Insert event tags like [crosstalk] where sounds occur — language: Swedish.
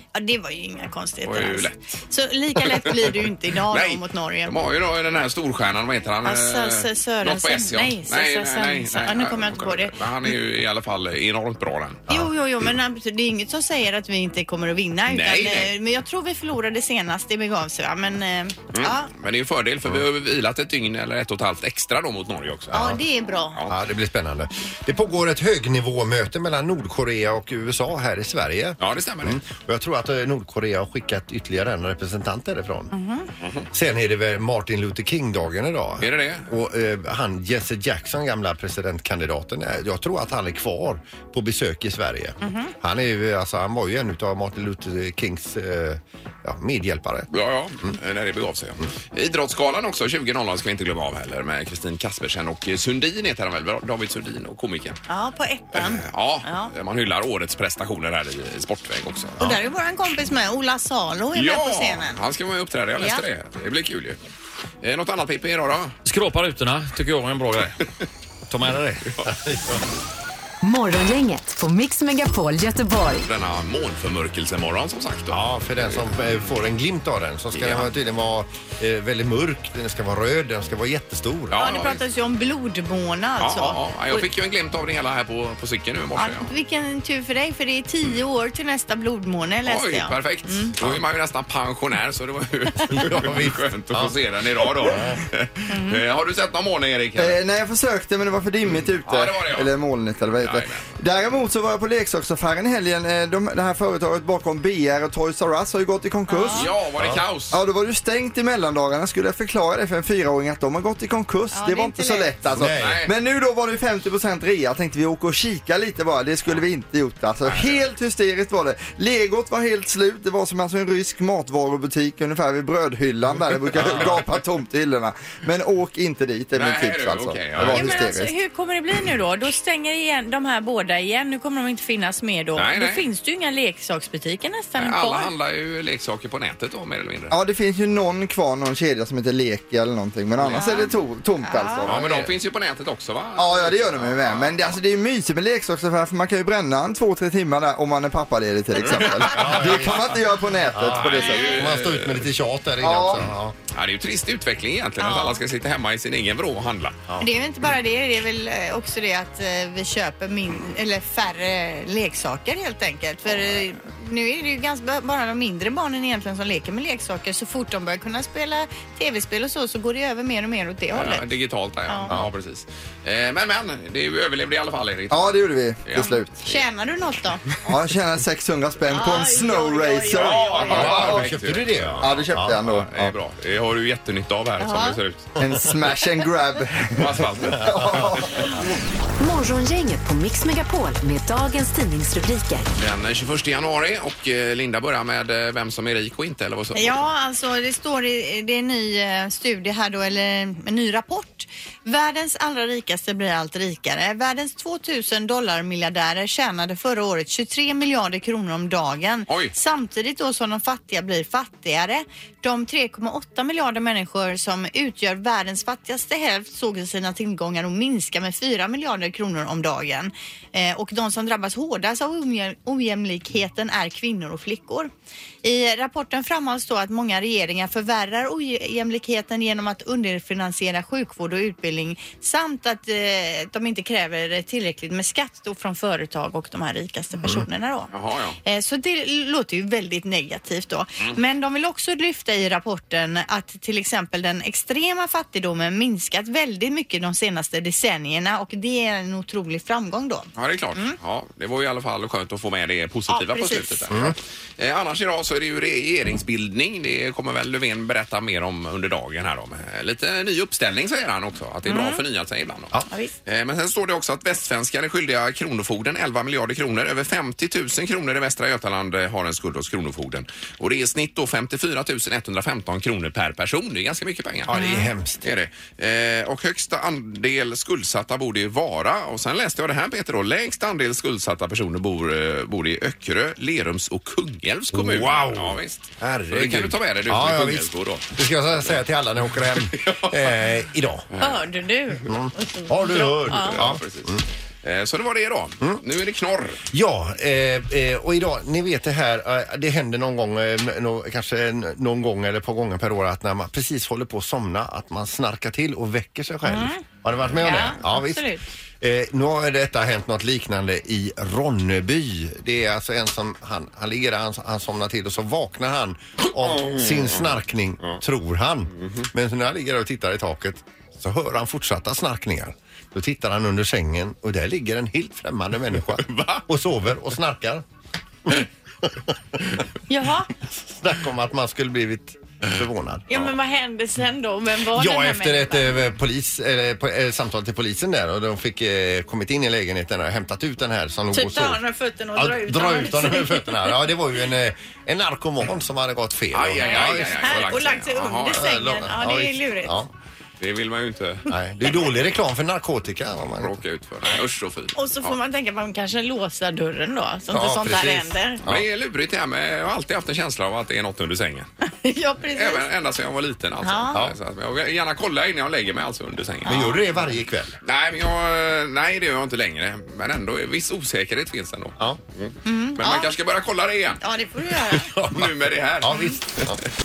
Ja, det var ju inga Det var konstigheter ju alls. lätt. Så lika lätt blir det ju [laughs] inte idag då mot Norge. de har ju då den här storstjärnan, vad heter han? Ja, Sö- Sö- Sörensen. Något på S, ja. Nej, Sö- Sörensen. Ja, nu kommer jag inte på det. Men han är ju i alla fall enormt bra den. Mm. Jo, jo, jo, men abs- det är inget som säger att vi inte kommer att vinna. Utan, Nej, nej. Mm. eh, Men jag tror vi förlorade senast det begav sig. Va? Men eh, ja, Men det är ju en fördel för vi har ju vilat ett dygn eller ett och ett halvt extra då mot Norge också. ja, det är bra. Ja, det blir spännande. Det pågår ett högnivåmöte mellan Nordkorea och USA här i Sverige. Ja, det stämmer. Mm. Och jag tror att eh, Nordkorea har skickat ytterligare en representant därifrån. Sen är det väl Martin Luther King-dagen idag. Mhm. Är det det? Och eh, han Jesse Jackson, gamla presidentkandidaten, eh, jag tror att han är kvar på besök i Sverige. Han, är ju, alltså, han var ju en av Martin Luther Kings eh, ja, medhjälpare. Ja, ja, Mm. när det begav sig. ja. Idrottsgalan också, 20.00 ska vi inte glömma av heller med Kristin Kaspersen och Sundin heter han väl? David Sundin och komikern. Ja, på ettan. Eh, Ja, Ja. man hyllar årets prestationer här i Sportväg också. Och där är våran kompis med, Ola Salo är med på scenen. han ska vara med och uppträda. Jag läste Ja. det. Det blir kul ju. Eh, Något annat Pippi idag då? Skrapa rutorna tycker jag är en bra grej. Ta med dig det. Morgongänget på Mix Megapol Göteborg. Denna månförmörkelsemorgon som sagt. Då. Ja, för den som eh, får en glimt av den så ska Ja. den vara- tydligen vara eh, väldigt mörk, den ska vara röd, den ska vara jättestor. Ja, Ja, det pratades ju om blodmåne Ja, alltså. ja, ja. Och- Jag fick ju en glimt av det hela här på, på cykeln nu i morse. Ja, vilken tur för dig, för det är tio år till nästa blodmåne Ja. läste Oj, jag. perfekt. Då är man ju nästan pensionär så det var ju det var ju visst. skönt att få se den idag då. [laughs] Eh, Har du sett någon måne Erik? eller? Eh, nej, jag försökte men det var för dimmigt ute. Mm. Ja, det var det, ja. Eller molnigt eller vad heter det. Jajamän. Däremot så var jag på leksaksaffären i helgen. Eh, de, det här företaget bakom BR och Toys R Us har ju gått i konkurs. Ja, var det kaos? Ja, då var du stängt i mellandagarna. Skulle jag förklara det för en fyraåring att de har gått i konkurs? Ja, det var inte så lätt alltså. Nej. Men nu då var det ju 50% rea. Tänkte vi åker och kika lite bara. Det skulle vi inte gjort alltså. Helt hysteriskt var det. Legot var helt slut. Det var som alltså en rysk matvarubutik ungefär vid brödhyllan där. [laughs] Det brukar gapa tomt i hyllorna. Men åk inte dit, det är mitt Nej, tips du, alltså. okej, ja. Det var Ja, men hysteriskt. alltså, hur kommer det bli nu då? Då stänger igen de här båda igen. Nu kommer de inte finnas mer då. Nej, då nej. finns det ju inga leksaksbutiker nästan Eh, Alla kvar. handlar ju leksaker på nätet då mer eller mindre. Ja, det finns ju någon kvar, någon kedja som heter Leki eller någonting. Men annars är det to- tomt alltså. Ja, men de finns ju på nätet också va? Ja, ja, det gör de ju med. Men det, alltså, det är ju mysigt med leksaksaffär för man kan ju bränna en två, tre timmar där om man är pappaledig till [laughs] exempel. Det kan man inte göra på nätet på det sättet. Får Alltså, Man står ut med lite tjat där inne Ja. också. Ja. Eh. Ja, det är ju trist utveckling egentligen att alla ska sitta hemma i sin egen vrå och handla. Det är ju inte bara det, det är väl eh, också det att eh, vi köper min, eller färre leksaker helt enkelt. För eh, nu är det ju ganska, bara de mindre barnen egentligen som leker med leksaker. Så fort de börjar kunna spela tv-spel och så, så går det över mer och mer åt det hållet. Ja, digitalt där ja. Ja. ja. precis. Eh, Men men, det är ju överlevde i alla fall Erik. Ja, det gjorde vi Ja. till slut. Tjänar du något då? Ja, jag tjänade 600 spänn på Aj, en snow aj, aj, racer. Ja, Ja, perfekt köpte ju. du det? Ja. Ja, det köpte jag ändå. Det är bra. Det har du jättenytta av här som det ser ut. Ja. En smash and grab. På [laughs] asfalten. Morgongänget på Mix Megapol med dagens tidningsrubriker. Den eh, 21 januari och eh, Linda börjar med eh, vem som är rik och inte eller vad så? Ja, alltså det står i, det är en ny eh, studie här då, eller en ny rapport. Världens allra rikaste blir allt rikare. Världens 2000 dollarmiljardärer tjänade förra året 23 miljarder kronor om dagen. Oj. Samtidigt då som de fattiga blir fattigare. De 3,8 miljarder människor som utgör världens fattigaste hälft såg sina tillgångar och minska med 4 miljarder kronor om dagen. Eh, och de som drabbas hårdast av ojäm- ojämlikheten är kvinnor och flickor. I rapporten framhålls då att många regeringar förvärrar ojämlikheten genom att underfinansiera sjukvård och utbildning samt att eh, de inte kräver tillräckligt med skatt då från företag och de här rikaste personerna då. Mm. Jaha, ja. Eh, Så det låter ju väldigt negativt då. Mm. Men de vill också lyfta i rapporten att till exempel den extrema fattigdomen minskat väldigt mycket de senaste decennierna och det är en otrolig framgång då. Ja, det är klart. Ja, det var ju i alla fall skönt att få med det positiva Mm. Ja, på precis. Mm. slutet. Där. Eh, annars idag så är det ju regeringsbildning. Det kommer väl Löfven berätta mer om under dagen här. Om. Eh, Lite ny uppställning säger han också. Att det är bra att förnya sig ibland. Då. Mm. Ja, visst. Eh, men sen står det också att västsvenskar är skyldiga Kronofogden 11 miljarder kronor. Över 50 000 kronor i Västra Götaland eh, har en skuld hos Kronofogden. Och det är i snitt då 54 115 kronor per person. Det är ganska mycket pengar. Ja, det är hemskt. Det är det. Eh, och högsta andel skuldsatta borde ju vara, och sen läste jag det här Peter då, lägst andel skuldsatta personer bor, eh, bor i Öckerö, Lerums och Kungälvs kommun. Wow. Ja, visst. Så det kan du ta med dig du som är Kungälvsbo då. Det ska jag säga till alla när jag [laughs] åker hem eh, idag. Hörde du? Har du hört? Ja, precis. Eh, Så det var det då. Nu är det knorr. Ja, eh, eh, och idag, ni vet det här, eh, det händer någon gång, eh, nå- kanske en- någon gång eller ett par gånger per år att när man precis håller på att somna, att man snarkar till och väcker sig själv. Mm. Har du varit med om Ja, det? absolut. Eh, nu har detta hänt något liknande i Ronneby. Det är alltså en som, han, han ligger där, han, han somnar till och så vaknar han av sin snarkning, tror han. Men så när han ligger där och tittar i taket så hör han fortsatta snarkningar. Då tittar han under sängen och där ligger en helt främmande människa Va? och sover och snarkar. Jaha, Snacka om att man skulle blivit förvånad. Ja, men vad hände sen då? Vem var den Ja, här efter ett människan? eh, polis, eller, po- eh, samtal till polisen där och de fick eh, kommit in i lägenheten och hämtat ut den här som låg och Typ ta sov. honom med fötterna och eh, Ja, dra ut dra honom. ut honom med fötterna. Ja, det var ju en, eh, en narkoman som hade gått fel. Aj, aj, aj, aj, aj. Här, och lagt sig Jaha, under sängen. Ja, det är visst. lurigt. Ja, Det vill man ju inte nej, det är dålig reklam för narkotika. Om man... råka ut för. Nej, usch och fy. Och så får man tänka på att man kanske låser dörren då, så inte Ja, sånt här precis. händer. [laughs] Men det är lurigt det här med, jag har alltid haft en känsla av att det är något under [laughs] sängen. ja, precis. Även ända sedan jag var liten alltså. Ja. Så att jag vill gärna kolla innan jag lägger mig alltså under sängen. Men gör du det varje kväll? Nej, men jag, nej, det gör jag inte längre. Men ändå, viss osäkerhet finns ändå. Mm. Ja. Men man kanske ska börja kolla det igen. Ja, det får du göra. [laughs] Nu med det här. Ja, visst. Ja.